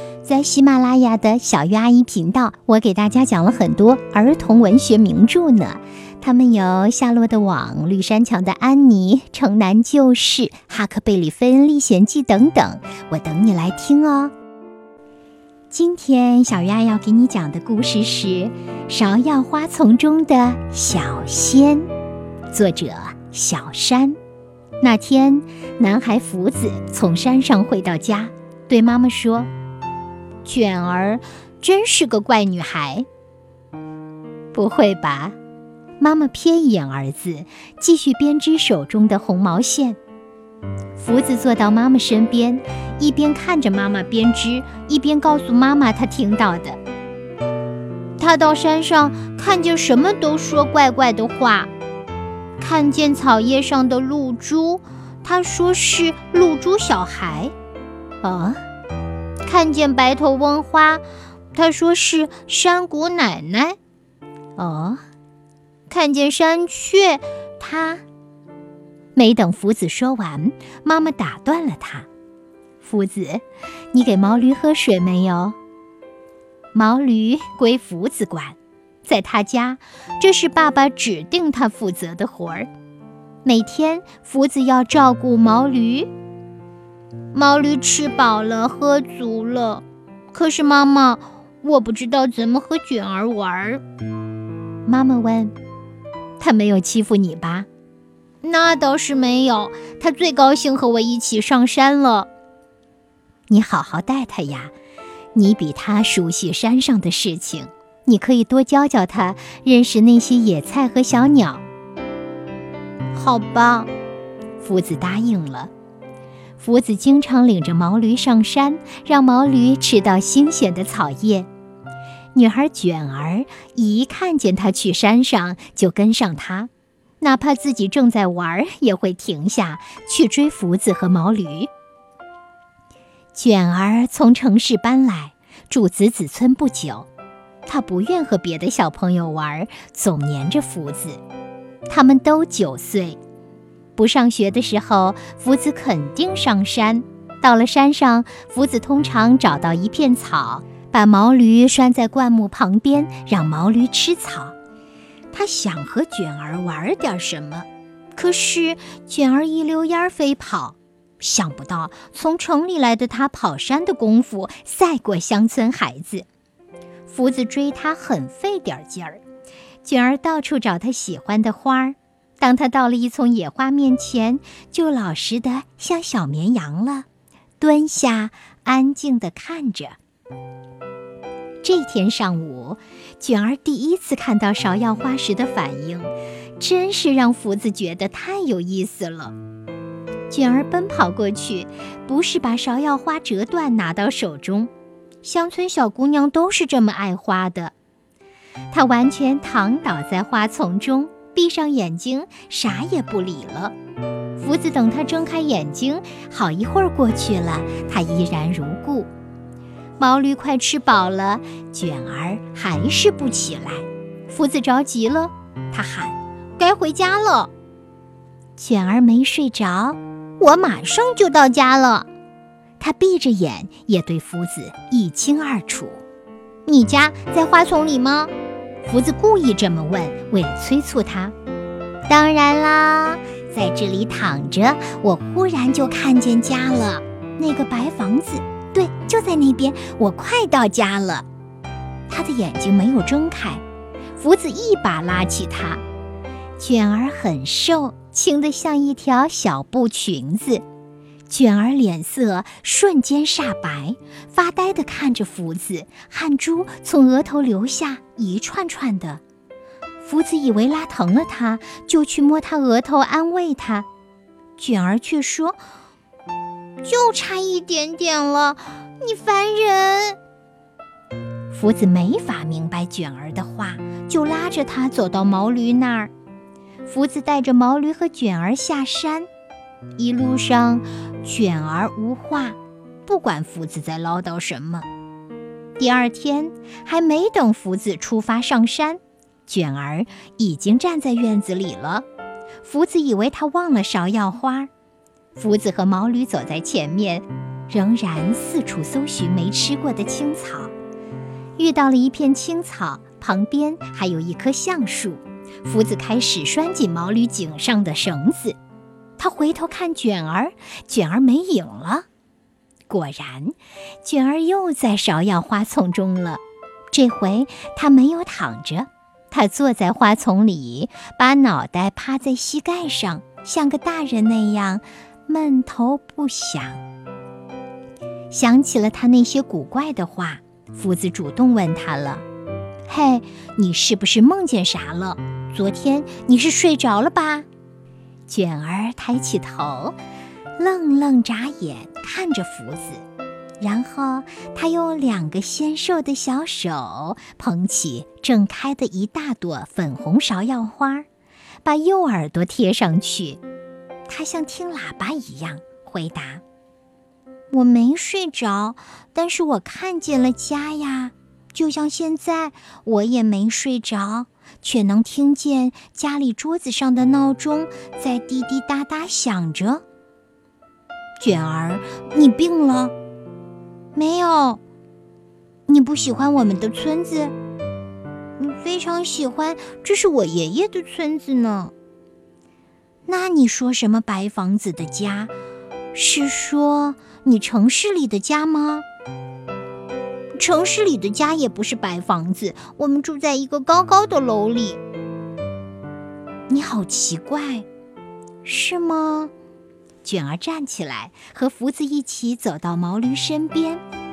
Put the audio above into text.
在喜马拉雅的小月阿姨频道，我给大家讲了很多儿童文学名著呢。他们有《夏洛的网》《绿山墙的安妮》《城南旧事》《哈克贝里芬历险记》等等，我等你来听哦。今天小月要给你讲的故事是《芍药花丛中的小仙》，作者小山。那天，男孩福子从山上回到家，对妈妈说：“卷儿真是个怪女孩。”不会吧？妈妈瞥一眼儿子，继续编织手中的红毛线。福子坐到妈妈身边，一边看着妈妈编织，一边告诉妈妈他听到的。他到山上看见什么都说怪怪的话。看见草叶上的露珠，他说是露珠小孩。啊，看见白头翁花，他说是山谷奶奶。哦，看见山雀，他没等福子说完，妈妈打断了他：“福子，你给毛驴喝水没有？毛驴归福子管。”在他家，这是爸爸指定他负责的活儿。每天，福子要照顾毛驴。毛驴吃饱了，喝足了。可是妈妈，我不知道怎么和卷儿玩。妈妈问：“他没有欺负你吧？”“那倒是没有，他最高兴和我一起上山了。”“你好好待他呀，你比他熟悉山上的事情。”你可以多教教他认识那些野菜和小鸟。好吧，福子答应了。福子经常领着毛驴上山，让毛驴吃到新鲜的草叶。女孩卷儿一看见他去山上，就跟上他，哪怕自己正在玩，也会停下去追福子和毛驴。卷儿从城市搬来，住子子村不久。他不愿和别的小朋友玩，总黏着福子。他们都九岁，不上学的时候，福子肯定上山。到了山上，福子通常找到一片草，把毛驴拴在灌木旁边，让毛驴吃草。他想和卷儿玩点什么，可是卷儿一溜烟飞跑。想不到从城里来的他跑山的功夫赛过乡村孩子。福子追他很费点劲儿，卷儿到处找他喜欢的花儿。当他到了一丛野花面前，就老实的像小绵羊了，蹲下，安静的看着。这天上午，卷儿第一次看到芍药花时的反应，真是让福子觉得太有意思了。卷儿奔跑过去，不是把芍药花折断拿到手中。乡村小姑娘都是这么爱花的。她完全躺倒在花丛中，闭上眼睛，啥也不理了。福子等她睁开眼睛，好一会儿过去了，她依然如故。毛驴快吃饱了，卷儿还是不起来。福子着急了，他喊：“该回家了。”卷儿没睡着，我马上就到家了。他闭着眼，也对福子一清二楚。你家在花丛里吗？福子故意这么问，为了催促他。当然啦，在这里躺着，我忽然就看见家了。那个白房子，对，就在那边。我快到家了。他的眼睛没有睁开，福子一把拉起他。卷儿很瘦，轻得像一条小布裙子。卷儿脸色瞬间煞白，发呆地看着福子，汗珠从额头流下一串串的。福子以为拉疼了他，就去摸他额头安慰他，卷儿却说：“就差一点点了，你烦人。”福子没法明白卷儿的话，就拉着他走到毛驴那儿。福子带着毛驴和卷儿下山。一路上，卷儿无话，不管福子在唠叨什么。第二天，还没等福子出发上山，卷儿已经站在院子里了。福子以为他忘了芍药花。福子和毛驴走在前面，仍然四处搜寻没吃过的青草。遇到了一片青草，旁边还有一棵橡树。福子开始拴紧毛驴颈上的绳子。他回头看卷儿，卷儿没影了。果然，卷儿又在芍药花丛中了。这回他没有躺着，他坐在花丛里，把脑袋趴在膝盖上，像个大人那样闷头不响。想起了他那些古怪的话，夫子主动问他了：“嘿，你是不是梦见啥了？昨天你是睡着了吧？”卷儿抬起头，愣愣眨眼看着福子。然后，他用两个纤瘦的小手捧起正开的一大朵粉红芍药花，把右耳朵贴上去。他像听喇叭一样回答：“我没睡着，但是我看见了家呀，就像现在我也没睡着，却能听见家里桌子上的闹钟在滴滴答答响着。”卷儿，你病了？没有，你不喜欢我们的村子？你非常喜欢，这是我爷爷的村子呢。那你说什么白房子的家？是说你城市里的家吗？城市里的家也不是白房子，我们住在一个高高的楼里。你好奇怪，是吗？卷儿站起来，和福子一起走到毛驴身边。